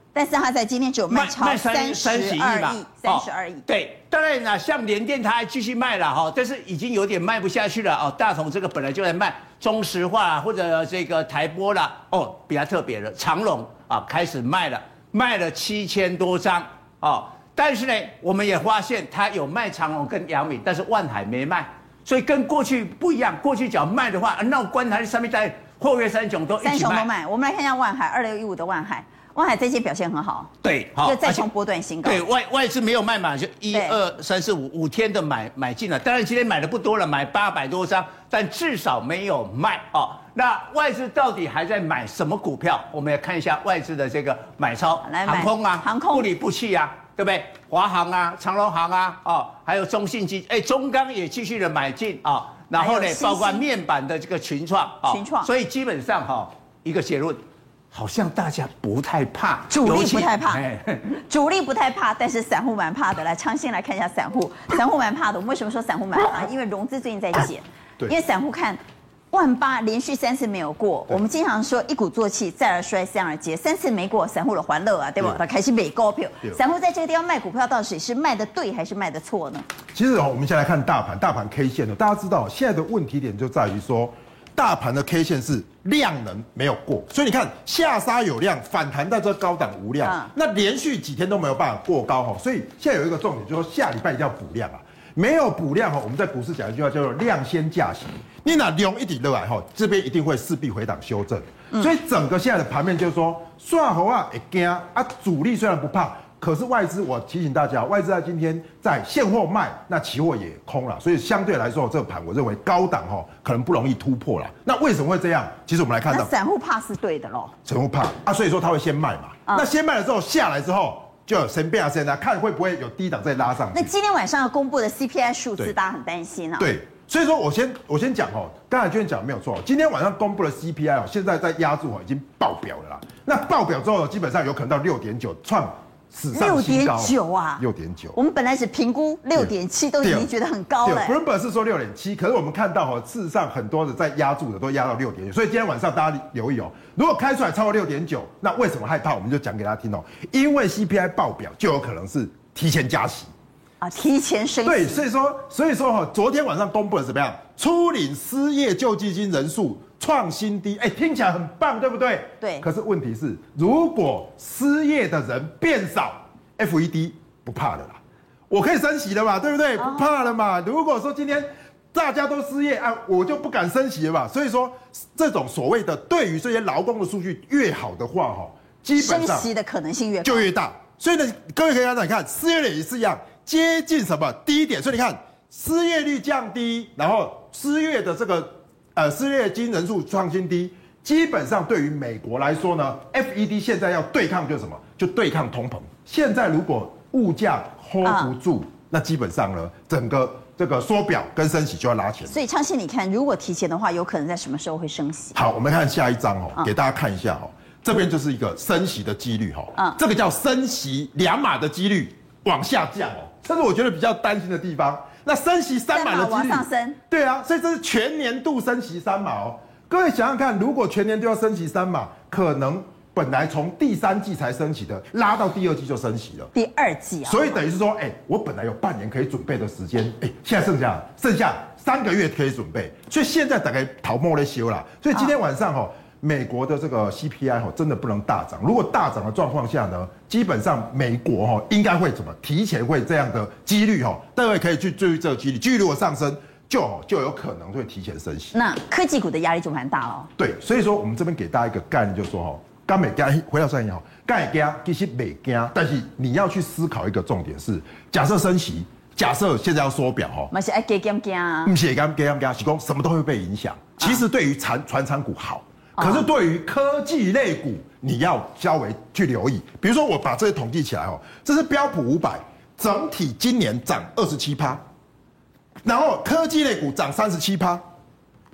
但是他在今天只有卖超三十二亿，三十二亿。对，当然啦，像联电他还继续卖了哈，但是已经有点卖不下去了哦。大同这个本来就在卖，中石化或者这个台玻啦，哦，比较特别的长隆啊开始卖了，卖了七千多张哦。但是呢，我们也发现他有卖长隆跟阳明，但是万海没卖。所以跟过去不一样，过去只要卖的话，那观台上面在货月三雄都一起卖。三雄都卖。我们来看一下万海二六一五的万海，万海最近表现很好。对，好，又再创波段新高。对外外资没有卖嘛，就一二三四五五天的买买进了。当然今天买的不多了，买八百多张，但至少没有卖哦。那外资到底还在买什么股票？我们来看一下外资的这个买超，来航空啊，航空不离不弃啊。对不对？华航啊，长荣航啊，哦，还有中信金，哎，中钢也继续的买进啊、哦，然后呢，包括面板的这个群创，群创，所以基本上哈、哦，一个结论，好像大家不太怕，主力不太怕，主力不太怕，但是散户蛮怕的。来，昌兴来看一下散户，散户蛮怕的。我们为什么说散户蛮怕？因为融资最近在减，因为散户看万八连续三次没有过，我们经常说一鼓作气，再而衰，三而竭，三次没过，散户的欢乐啊，对吧？他开始买股票，散户在这个地方卖股票，到底是卖的对还是卖的错呢？其实哦，我们先来看大盘，大盘 K 线呢，大家知道现在的问题点就在于说，大盘的 K 线是量能没有过，所以你看下杀有量，反弹到这高档无量，那连续几天都没有办法过高哈，所以现在有一个重点，就是说下礼拜一定要补量啊。没有补量哈，我们在股市讲一句话叫做“量先价行”。你那量一点热来哈，这边一定会势必回档修正。所以整个现在的盘面就是说，算好啊，会惊啊，主力虽然不怕，可是外资我提醒大家，外资在今天在现货卖，那期货也空了，所以相对来说，这个盘我认为高档哈可能不容易突破了。那为什么会这样？其实我们来看到，散户怕是对的喽。散户怕啊，所以说他会先卖嘛。那先卖了之后下来之后。就先变啊，先啊，看会不会有低档再拉上。那今天晚上要公布的 CPI 数字，大家很担心啊。对，所以说我先我先讲哦，刚才娟讲没有错，今天晚上公布的 CPI 哦，现在在压住哦，已经爆表了啦。那爆表之后，基本上有可能到六点九创。六点九啊，六点九。我们本来是评估六点七，都已经觉得很高了。Bloomberg 是说六点七，可是我们看到哈，事实上很多的在压住的都压到六点九，所以今天晚上大家留意哦，如果开出来超过六点九，那为什么害怕？我们就讲给大家听哦，因为 CPI 爆表就有可能是提前加息啊，提前升息。对，所以说，所以说哈，昨天晚上公布了怎么样？初领失业救济金人数创新低，哎，听起来很棒，对不对？对。可是问题是，如果失业的人变少。FED 不怕的啦，我可以升息的嘛，对不对？不怕了嘛。如果说今天大家都失业啊，我就不敢升息了嘛。所以说，这种所谓的对于这些劳工的数据越好的话，哈，基本上升息的可能性越就越大。所以呢，各位可以看到，你看失业率也是一样，接近什么低点。所以你看失业率降低，然后失业的这个呃失业金人数创新低，基本上对于美国来说呢，FED 现在要对抗就是什么？就对抗通膨。现在如果物价 hold 不住，那基本上呢，整个这个缩表跟升息就要拉起来。所以昌信，你看，如果提前的话，有可能在什么时候会升息？好，我们看下一张哦，给大家看一下哦，这边就是一个升息的几率哈，嗯，这个叫升息两码的几率往下降哦，这是我觉得比较担心的地方。那升息三码的几率上升，对啊，所以这是全年度升息三码哦。各位想想看，如果全年都要升息三码，可能。本来从第三季才升息的，拉到第二季就升息了。第二季啊，所以等于是说，哎、欸，我本来有半年可以准备的时间，哎、欸，现在剩下剩下三个月可以准备，所以现在大概逃莫了休了。所以今天晚上哈，美国的这个 CPI 哈，真的不能大涨。如果大涨的状况下呢，基本上美国哈应该会怎么提前会这样的几率哈，大家可以去注意这个几率，几率如果上升，就就有可能会提前升息。那科技股的压力就蛮大了。对，所以说我们这边给大家一个概念，就是说哈。刚美加，回到上也好，刚也惊，其实没惊。但是你要去思考一个重点是：假设升息，假设现在要缩表，哈，不是爱惊惊惊啊，不是惊惊惊，是讲什么都会被影响。其实对于传传产股好，可是对于科技类股，你要稍微去留意。比如说，我把这些统计起来，哦，这是标普五百，整体今年涨二十七趴，然后科技类股涨三十七趴，